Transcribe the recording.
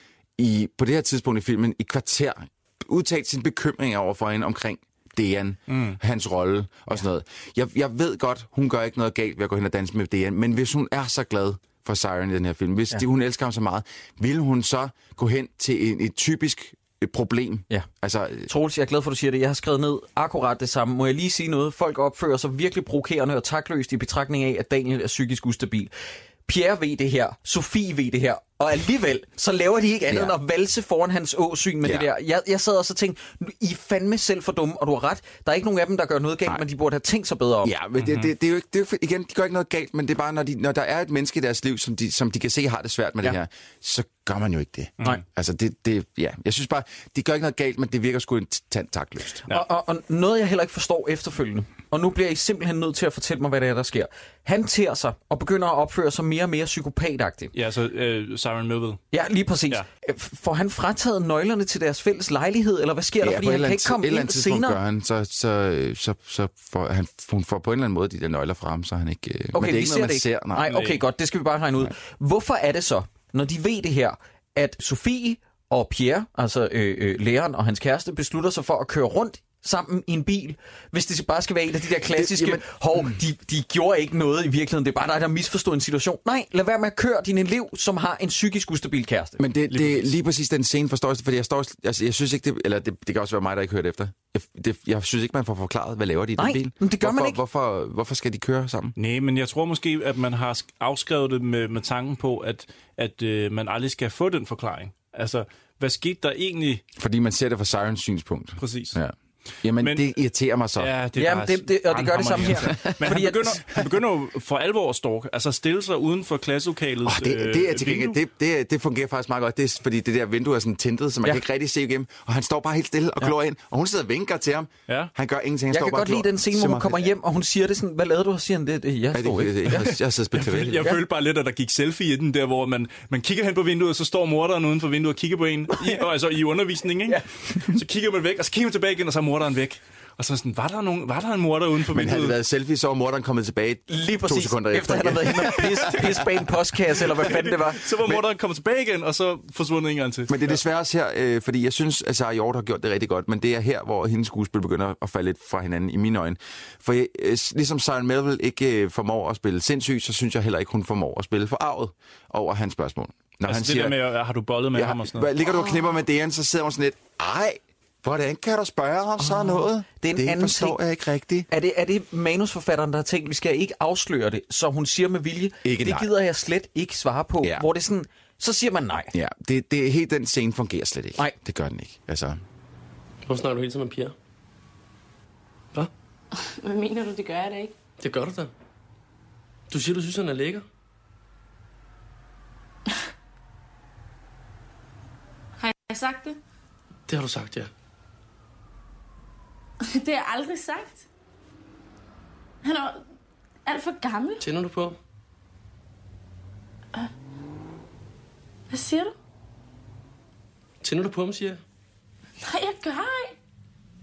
i, på det her tidspunkt i filmen i kvarter udtalt sine bekymringer over for hende omkring Dejan, mm. hans rolle og sådan noget. Jeg, jeg ved godt, hun gør ikke noget galt ved at gå hen og danse med Dejan, men hvis hun er så glad for Siren i den her film, hvis Ja. ja. hun elsker ham så meget, vil hun så gå hen til en, et typisk øh, problem? Ja. Altså, Troels, jeg er glad for, at du siger det. Jeg har skrevet ned akkurat det samme. Må jeg lige sige noget? Folk opfører sig virkelig provokerende og takløst i betragtning af, at Daniel er psykisk ustabil. Pierre ved det her, Sofie ved det her, og alligevel, så laver de ikke andet ja. Ja. end at valse foran hans åsyn med ja. Ja. det der. Jeg, jeg sad og så tænkte, I er fandme selv for dumme, og du har ret. Der er ikke nogen af dem, der gør noget galt, Nej. men de burde have tænkt sig bedre om. Ja, men det, det, det, er jo ikke, det er jo ikke, igen, de gør ikke noget galt, men det er bare, når, de, når der er et menneske i deres liv, som de, som de kan se har det svært med ja. Ja. det her, så gør man jo ikke det. Nej. Altså, det, det, ja. Jeg synes bare, de gør ikke noget galt, men det virker sgu en tand takløst. Ja. Og, og, og noget, jeg heller ikke forstår efterfølgende, og nu bliver I simpelthen nødt til at fortælle mig, hvad det er, der sker. Han tærer sig og begynder at opføre sig mere og mere psykopatagtigt. Ja, så øh, Siren Melville. Ja, lige præcis. Ja. Får han frataget nøglerne til deres fælles lejlighed, eller hvad sker der? Fordi han kan ikke komme et eller ind andet tidspunkt senere. gør han, så, så, øh, så, så får han, hun får på en eller anden måde de der nøgler fra ham, så han ikke... øh, men Okay, det er vi ikke ser noget, man det ikke. ser. nej. nej, okay, godt. Det skal vi bare regne ud. Nej. Hvorfor er det så, når de ved det her, at Sofie og Pierre, altså øh, øh, læreren og hans kæreste, beslutter sig for at køre rundt sammen i en bil, hvis det bare skal være en af de der klassiske, jamen- hov, de, de gjorde ikke noget i virkeligheden, det er bare dig, der misforstod en situation. Nej, lad være med at køre din elev, som har en psykisk ustabil kæreste. Men det, det er lige præcis den scene forståelse, fordi jeg, står, altså, jeg synes ikke, det, eller det, det kan også være mig, der ikke hørte efter. Jeg, det, jeg synes ikke, man får forklaret, hvad laver de i Nej, den bil? men det gør man hvorfor, ikke. Hvorfor, hvorfor skal de køre sammen? Nej, men jeg tror måske, at man har sk- afskrevet det med, med tanken på, at, at øh, man aldrig skal få den forklaring. Altså, hvad skete der egentlig? Fordi man ser det fra Sirens synspunkt. Præcis. Ja. Jamen, men, det irriterer mig så. Ja, det er Jamen, bare det, det, og det gør det samme her. brandhammerende irriterende. Men han begynder, han begynder jo for alvor at stalke, altså stille sig uden for øh, klasselokalet. Oh, det, det, er til gengæld, det, det, er- det fungerer faktisk meget godt, det er, fordi det der vindue er sådan tintet, så man Ja. ja. kan ikke rigtig se igennem. Og han står bare helt stille og glor ind, og hun sidder og vinker til ham. Ja. Han gør ingenting, han Jeg står kan bare godt lide den scene, hvor hun kommer hjem, og hun siger det sådan, hvad lavede du? Og siger han, det, det jeg stod det- ikke. det- jeg- jeg sidder og spiller Jeg, følte, jeg Ja. følte bare lidt, at der gik selfie i den der, hvor man, man kigger hen på vinduet, og så står morderen uden for vinduet og kigger på en, i, og altså i undervisning, ikke? Så kigger man væk, og så kigger man tilbage igen, og så er morderen væk. Og så er sådan, var der, nogen, var der en morder uden for Men havde vinduet? det været selfie, så var morderen kommet tilbage Lige to præcis, sekunder efter efter. han har igen. været henne og pisse- pisse bag en postkasse, eller hvad fanden det var. Så var morderen kommet tilbage igen, og så forsvundet en gang til. Men det er desværre også her, øh, fordi jeg synes, at Sarah Hjort har gjort det rigtig godt, men det er her, hvor hendes skuespil begynder at falde lidt fra hinanden i mine øjne. For øh, s- ligesom Sarah Melville ikke øh, formår at spille sindssygt, så synes jeg heller ikke, hun formår at spille forarvet over hans spørgsmål. Når altså han det siger, der med, øh, har du bollet med jeg, ham og sådan "Hvad, noget? Ah. Ligger du og knipper med Dejan, så sidder hun sådan lidt, ej, hvordan kan du spørge om sådan noget? Ah. Det er en det anden forstår ting. jeg ikke rigtigt. Er det, er det manusforfatteren, der har tænkt, vi skal ikke afsløre det, så hun siger med vilje, Ikke det nej. gider jeg slet ikke svare på, ja. Ja. hvor det er sådan, så siger man nej. Ja, det, det, helt den scene fungerer slet ikke. Nej. Det gør den ikke. Altså, Hvorfor snakker du hele tiden med Pia? Hvad mener du, det gør jeg da ikke? Det gør du da. Du siger, du synes, han er lækker. Har jeg sagt det? Det har du sagt, ja. Det har jeg aldrig sagt. Han er jo alt for gammel. Tænder du på ham? Hvad siger du? Tænder du på ham, siger jeg. Nej, jeg gør ikke.